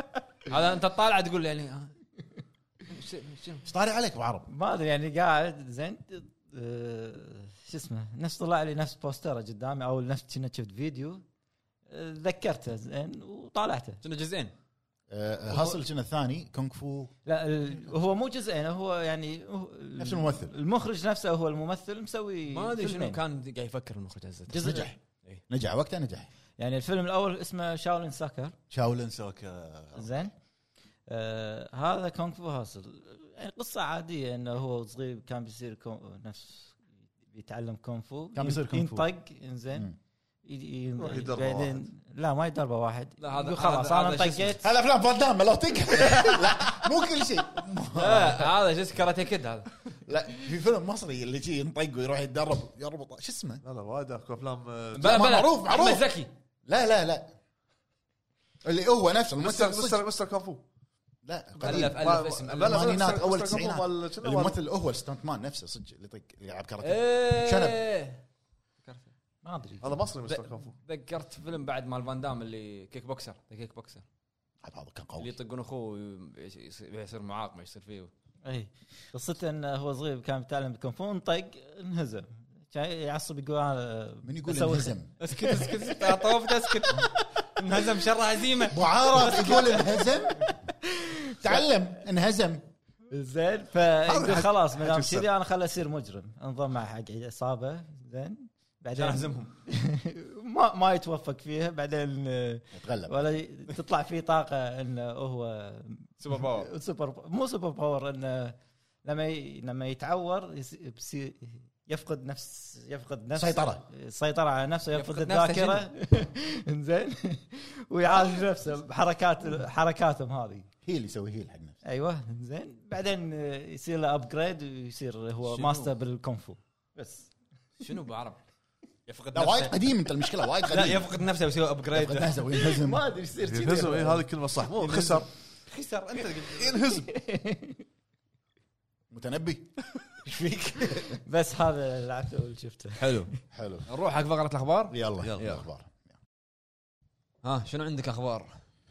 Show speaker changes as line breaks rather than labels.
هذا انت تطالع تقول يعني آه. شنو- شنو
ايش طالع عليك ابو عرب
ما ادري يعني قاعد زين آه، شو اسمه نفس طلع لي نفس بوستره قدامي او نفس كنا شفت فيديو آه، ذكرته زين وطالعته
شنو جزئين
هاسل كنا الثاني كونغ فو
لا ال- هو مو جزئين هو يعني هو-
نفس الممثل
المخرج نفسه هو الممثل مسوي
ما ادري شنو
فيلمين.
كان قاعد يفكر المخرج هزه
جزء
نجح نجح وقتها نجح
يعني الفيلم الاول اسمه شاولين ساكر
شاولن سوك
زين آه هذا كونغ فو هاسل يعني قصه عاديه انه هو صغير كان بيصير كون نفس بيتعلم كونغ فو
كان بيصير كونغ فو.
ينطق انزين
مم.
ي- ي-
يروح يدربه
بعدين-
واحد.
لا ما يدربه واحد
لا، هذا-
يقول خلاص
هذا-
انا
هذا شو
طقيت
هذا افلام فان دام لو تك لا مو كل شيء
لا هذا شو اسمه كاراتيه كيد هذا
لا في فيلم مصري اللي شي ينطق ويروح يتدرب يربط شو اسمه
لا لا وايد اكو افلام آه،
بلا بلا
معروف، معروف.
احمد زكي
لا لا لا اللي هو
مستر
نفسه الممثل صدق.
مستر مستر كافو
لا قديم.
الف الف
ما-
اسم
ما-
ألف.
لا، لا.
الثمانينات
مستر-
اول
مستر
التسعينات
كوفو مال شنو مال-
الممثل هو الستانت مان نفسه صدق اللي يطق اللي يلعب كاراتيه
إيه.
ما ادري
هذا مصري مستر كافو
تذكرت فيلم بعد مال فان دام اللي كيك بوكسر ذا كيك بوكسر
هذا كان
اللي
قوي
يطقون اخوه ويش- يصير يصير معاق ما يصير فيه
اي إيه. قصته انه هو صغير كان بيتعلم كونغ فو انطق انهزم كان يعصب يقول انا
من يقول
بسوي-
انهزم
اسكت اسكت طوفت اسكت انهزم شر هزيمه
ابو عرب يقول انهزم تعلم انهزم
زين فيقول
حق-
خلاص
حق
ما دام
السر.
كذي انا خل اصير مجرم انضم مع حق عصابه زين
عشان
بعدين
اهزمهم
ما ما يتوفق فيها بعدين آه،
يتغلب
ولا ي- تطلع فيه طاقه انه هو
سوبر باور
سوبر مو سوبر باور انه لما ي... لما يتعور يس... بسي... يفقد نفس يفقد نفسه
سيطرة.
سيطرة على نفسه يفقد,
يفقد نفسه
الذاكرة انزين ويعالج نفسه بحركات حركاتهم هذه
هيل يسوي هيل حق نفسه
ايوه انزين بعدين آه، يصير له ابجريد ويصير هو
شنو؟
ماستر بالكونفو بس
شنو بعرب يفقد
لا وايد
نفسه
قديم انت المشكله وايد
لا
قديم
يفقد نفسه ويسوي ابجريد
ينهزم ينهزم
ما ادري ايش يصير كذي.
ينهزم اي إيه، هذه الكلمه صح مو خسر
خسر انت
ينهزم
متنبي ايش فيك؟
بس هذا لعبته وشفته
حلو
حلو
نروح حق فقره الاخبار
يلا
يلا.
يلا اخبار
ها شنو عندك اخبار؟